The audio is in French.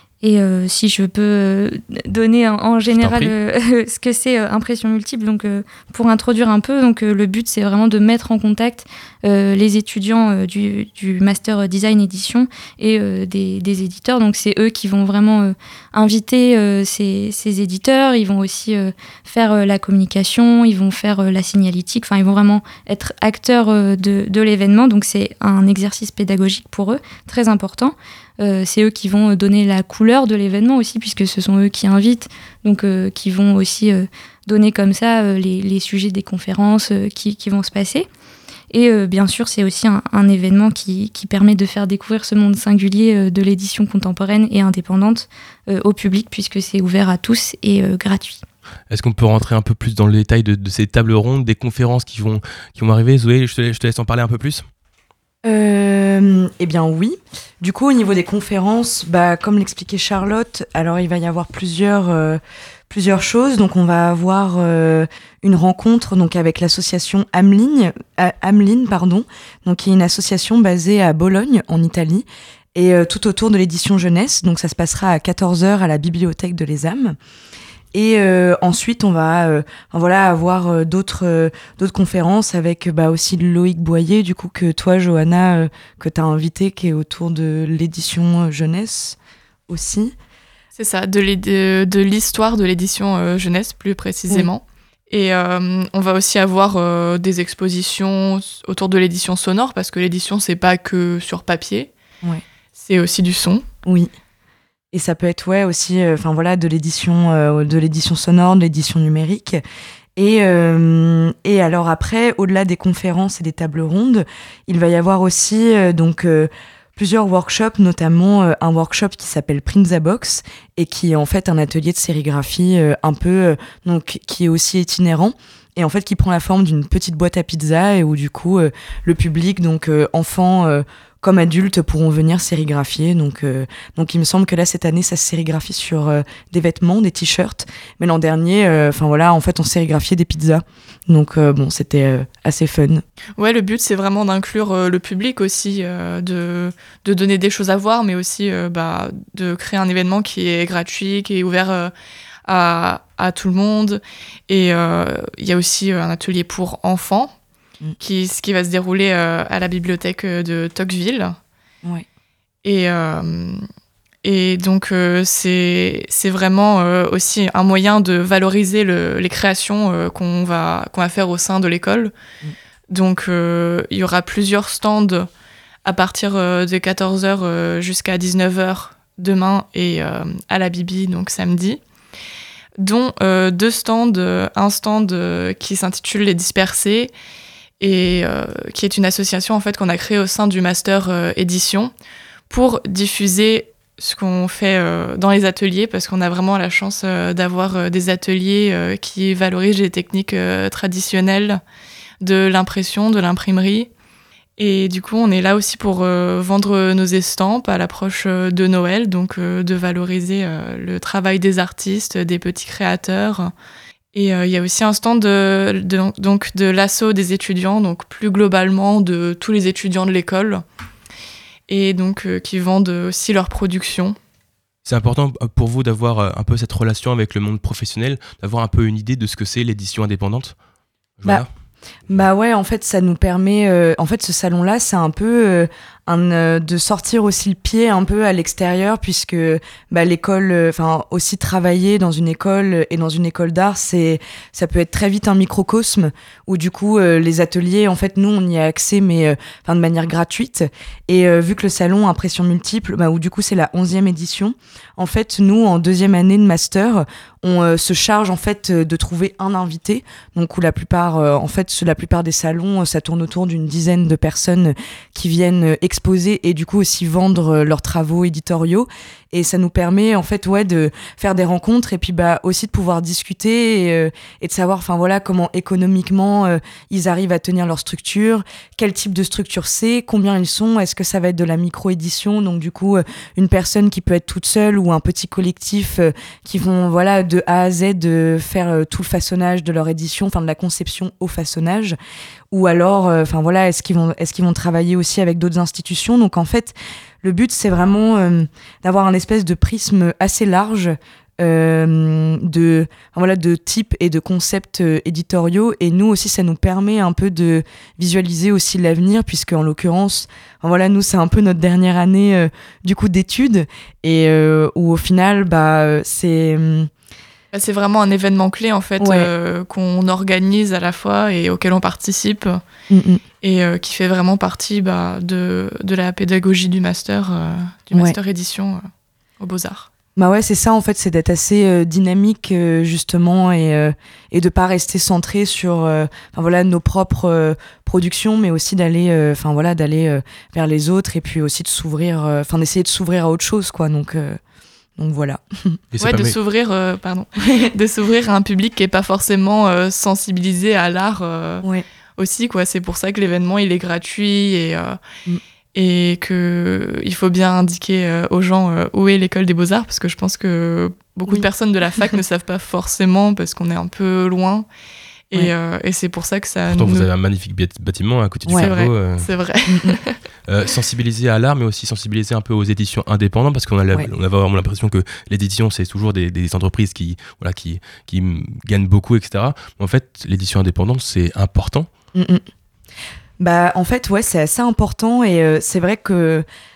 Et euh, si je peux euh, donner en, général euh, ce que c'est impression multiple, donc pour introduire un peu, donc le but c'est vraiment de mettre en contact les étudiants du, master design édition et des, éditeurs. Donc c'est eux qui vont vraiment inviter ces, éditeurs. Ils vont aussi faire la communication, ils vont faire la signalétique. Enfin, ils vont vraiment être acteurs de, de l'événement. Donc c'est un exercice pédagogique pour eux très important. Euh, c'est eux qui vont donner la couleur de l'événement aussi, puisque ce sont eux qui invitent, donc euh, qui vont aussi euh, donner comme ça les, sujets des conférences qui, vont se passer. Et bien sûr, c'est aussi un, événement qui, permet de faire découvrir ce monde singulier de l'édition contemporaine et indépendante au public, puisque c'est ouvert à tous et gratuit. Est-ce qu'on peut rentrer un peu plus dans le détail de, ces tables rondes, des conférences qui vont, qui vont arriver? Zoé, je te laisse en parler un peu plus euh, Eh bien oui. Du coup, au niveau des conférences, bah, comme l'expliquait Charlotte, alors il va y avoir plusieurs, euh, plusieurs choses. Donc on va avoir euh, une rencontre donc avec l'association Amline, euh, Amline pardon, donc qui est une association basée à Bologne en Italie et tout autour de l'édition jeunesse. Donc ça se passera à 14h à la bibliothèque de Les Âmes. Et euh, ensuite, on va euh, voilà avoir euh, d'autres d'autres conférences avec bah, aussi Loïc Boyer, du coup que toi, Johanna, que tu as invité, qui est autour de l'édition jeunesse aussi. C'est ça, de l'histoire de l'édition jeunesse plus précisément. Et on va aussi avoir des expositions autour de l'édition sonore parce que l'édition c'est pas que sur papier, ouais. c'est aussi du son. Oui. Et ça peut être ouais aussi, euh, enfin voilà, de l'édition, euh, de l'édition sonore, de l'édition numérique. Et, euh, et alors après, au-delà des conférences et des tables rondes, il va y avoir aussi donc plusieurs workshops, notamment un workshop qui s'appelle Print the Box et qui est en fait un atelier de sérigraphie un peu donc qui est aussi itinérant et en fait qui prend la forme d'une petite boîte à pizza et où du coup le public donc enfants comme adultes pourront venir sérigraphier. Donc, euh, donc il me semble que là cette année ça se sérigraphie sur euh, des vêtements, des t-shirts. Mais l'an dernier, euh, enfin voilà, en fait on sérigraphiait des pizzas. Donc bon, c'était assez fun. Ouais, le but c'est vraiment d'inclure le public aussi, de, de donner des choses à voir, mais aussi bah, de créer un événement qui est gratuit, qui est ouvert. À, à, tout le monde. Et il y a aussi un atelier pour enfants Mm. qui, qui va se dérouler euh, à la bibliothèque euh, de Tocqueville. Et, euh, et donc, c'est vraiment aussi un moyen de valoriser le, les créations qu'on va, qu'on va faire au sein de l'école. Mm. Donc, il y aura plusieurs stands à partir de 14h jusqu'à 19h demain et à la Bibi, donc samedi dont deux stands, un stand qui s'intitule Les Dispersés et euh, qui est une association en fait qu'on a créée au sein du master euh, édition pour diffuser ce qu'on fait euh, dans les ateliers parce qu'on a vraiment la chance d'avoir des ateliers qui valorisent les techniques traditionnelles de l'impression, de l'imprimerie. Et du coup, on est là aussi pour vendre nos estampes à l'approche de Noël, donc de valoriser le travail des artistes, des petits créateurs et euh, il y a aussi un stand de, donc de l'assaut des étudiants, donc plus globalement de tous les étudiants de l'école. et donc qui vendent aussi leurs productions. C'est important pour vous d'avoir un peu cette relation avec le monde professionnel, d'avoir un peu une idée de ce que c'est l'édition indépendante? Bah, bah ouais, en fait, ça nous permet. en fait, ce salon-là, c'est un peu un, de sortir aussi le pied un peu à l'extérieur puisque bah, l'école enfin aussi travailler dans une école et dans une école d'art c'est ça peut être très vite un microcosme où du coup les ateliers en fait nous on y a accès mais enfin de manière gratuite. Et vu que le salon impression multiple bah, où du coup c'est la onzième édition en fait nous en deuxième année de master on se charge en fait de trouver un invité. Donc où la plupart en fait la plupart des salons ça tourne autour d'une dizaine de personnes qui viennent exposer et du coup aussi vendre euh, leurs travaux éditoriaux. Et ça nous permet en fait ouais de faire des rencontres et puis bah aussi de pouvoir discuter et, euh, de savoir enfin voilà comment économiquement euh, ils arrivent à tenir leur structure quel type de structure c'est combien ils sont est-ce que ça va être de la micro édition donc du coup une personne qui peut être toute seule ou un petit collectif qui vont voilà de A à Z de faire tout le façonnage de leur édition enfin de la conception au façonnage ou alors enfin voilà est-ce qu'ils vont est-ce qu'ils vont travailler aussi avec d'autres institutions? Donc en fait le but, c'est vraiment euh, d'avoir un espèce de prisme assez large euh, de voilà de types et de concepts euh, éditoriaux. Et nous aussi ça nous permet un peu de visualiser aussi l'avenir puisque en l'occurrence voilà nous c'est un peu notre dernière année du coup d'études. Et où au final bah c'est bah, c'est vraiment un événement clé en fait euh, qu'on organise à la fois et auquel on participe mm, mm. et euh, qui fait vraiment partie bah, de, de, la pédagogie du master, euh, du master édition aux Beaux-Arts. Bah ouais, c'est ça en fait, c'est d'être assez dynamique justement et, et de pas rester centré sur voilà nos propres productions, mais aussi d'aller enfin voilà d'aller vers les autres et puis aussi de s'ouvrir, enfin d'essayer de s'ouvrir à autre chose quoi. Donc donc voilà. ouais, de s'ouvrir, euh, pardon, de s'ouvrir à un public qui est pas forcément euh, sensibilisé à l'art euh, aussi quoi. C'est pour ça que l'événement il est gratuit et mm. et que il faut bien indiquer aux gens où est l'école des beaux arts parce que je pense que beaucoup de personnes de la fac ne savent pas forcément parce qu'on est un peu loin. Et, euh, et c'est pour ça que ça. Pourtant, vous avez un magnifique bâtiment à côté du cerveau. Euh. C'est vrai. euh, sensibiliser à l'art, mais aussi sensibiliser un peu aux éditions indépendantes, parce qu'on a, on a vraiment l'impression que l'édition, c'est toujours des, des, entreprises qui, voilà, qui, qui gagnent beaucoup, etc. Mais en fait, l'édition indépendante, c'est important. Bah, en fait, ouais, c'est assez important, et euh, c'est vrai que